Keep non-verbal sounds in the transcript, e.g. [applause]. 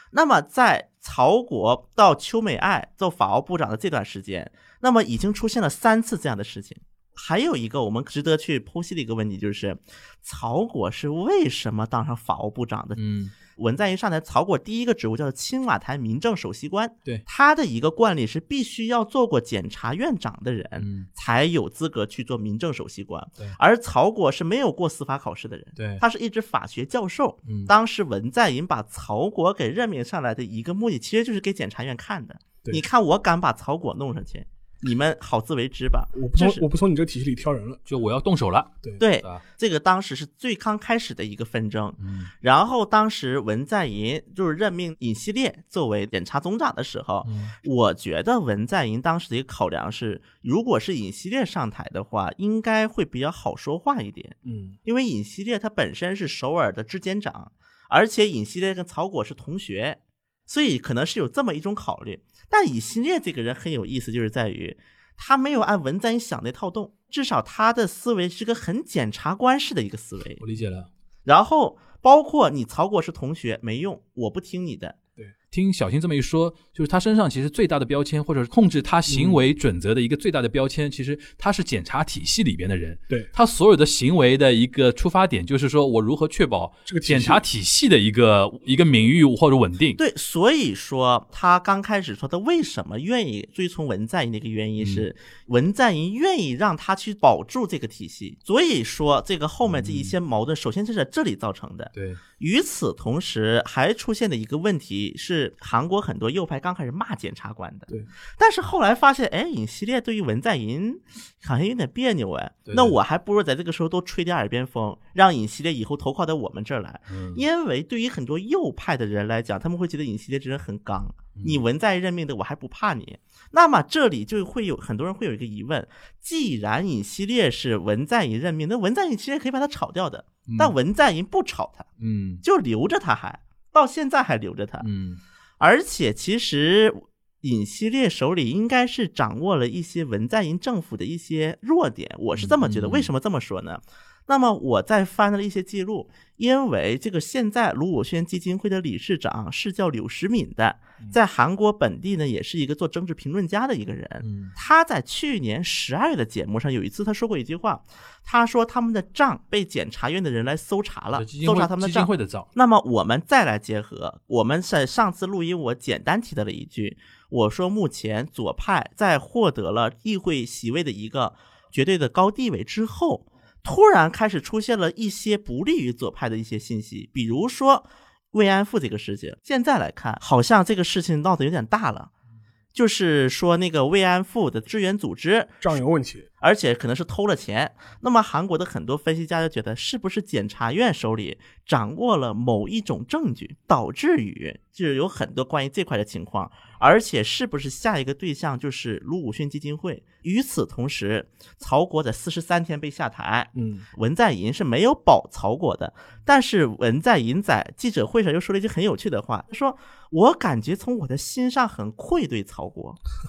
那么在曹国到邱美爱做法务部长的这段时间，那么已经出现了三次这样的事情。还有一个我们值得去剖析的一个问题就是，曹国是为什么当上法务部长的？嗯，文在寅上台，曹国第一个职务叫做青瓦台民政首席官。对他的一个惯例是必须要做过检察院长的人，嗯才有资格去做民政首席官。对而曹国是没有过司法考试的人，对他是一直法学教授。嗯当时文在寅把曹国给任命上来的一个目的，其实就是给检察院看的。对你看我敢把曹国弄上去，你们好自为之吧。我不这从是我不从你这个体系里挑人了，就我要动手了，对啊，这个当时是最刚开始的一个纷争。嗯然后当时文在寅就是任命尹锡烈作为检察总长的时候，嗯我觉得文在寅当时的一个考量是，如果是尹锡烈上台的话，应该会比较好说话一点，嗯，因为尹锡烈他本身是首尔的知检长，而且尹锡烈跟曹果是同学，所以可能是有这么一种考虑。但尹锡烈这个人很有意思，就是在于他没有按文在寅想那套动，至少他的思维是个很检察官式的一个思维。我理解了。然后包括你曹国是同学没用，我不听你的。听小新这么一说，就是他身上其实最大的标签，或者是控制他行嗯为准则的一个最大的标签，其实他是检察体系里边的人。对他所有的行为的一个出发点，就是说我如何确保这个体系检察体系的一个一个名誉或者稳定。对，所以说他刚开始说他为什么愿意追从文在寅的一个原因是，文在寅愿意让他去保住这个体系。所以说这个后面这一些矛盾，首先是在这里造成的。对，与此同时，还出现的一个问题是，韩国很多右派刚开始骂检察官的，对，但是后来发现，哎，尹锡烈对于文在寅好像有点别扭，哎，对对那我还不如在这个时候多吹点耳边风，让尹锡烈以后投靠到我们这儿来，嗯因为对于很多右派的人来讲，他们会觉得尹锡烈这人很刚，嗯你文在寅任命的，我还不怕你。那么这里就会有很多人会有一个疑问：既然尹锡烈是文在寅任命，那文在寅其实可以把他炒掉的，但文在寅不炒他。嗯就留着他还，到现在还留着他。嗯，而且其实尹锡烈手里应该是掌握了一些文在寅政府的一些弱点，我是这么觉得。嗯嗯为什么这么说呢？那么我在翻了一些记录，因为这个现在卢武铉基金会的理事长是叫柳时敏的，嗯在韩国本地呢也是一个做政治评论家的一个人。嗯他在去年十二月的节目上有一次他说过一句话，他说他们的账被检察院的人来搜查了，基金搜会查他们的基账金。会的账，那么我们再来结合，我们在上次录音我简单提到了一句，我说目前左派在获得了议会席位的一个绝对的高地位之后，突然开始出现了一些不利于左派的一些信息，比如说慰安妇这个事情，现在来看好像这个事情闹得有点大了。就是说，那个慰安妇的支援组织账有问题，而且可能是偷了钱。那么韩国的很多分析家就觉得，是不是检察院手里掌握了某一种证据，导致于就是有很多关于这块的情况，而且是不是下一个对象就是卢武铉基金会？与此同时，曹国在四十三天被下台，嗯，文在寅是没有保曹国的，但是文在寅在记者会上又说了一句很有趣的话，他说：“我感觉从我的心上很愧对曹 [laughs] 国。”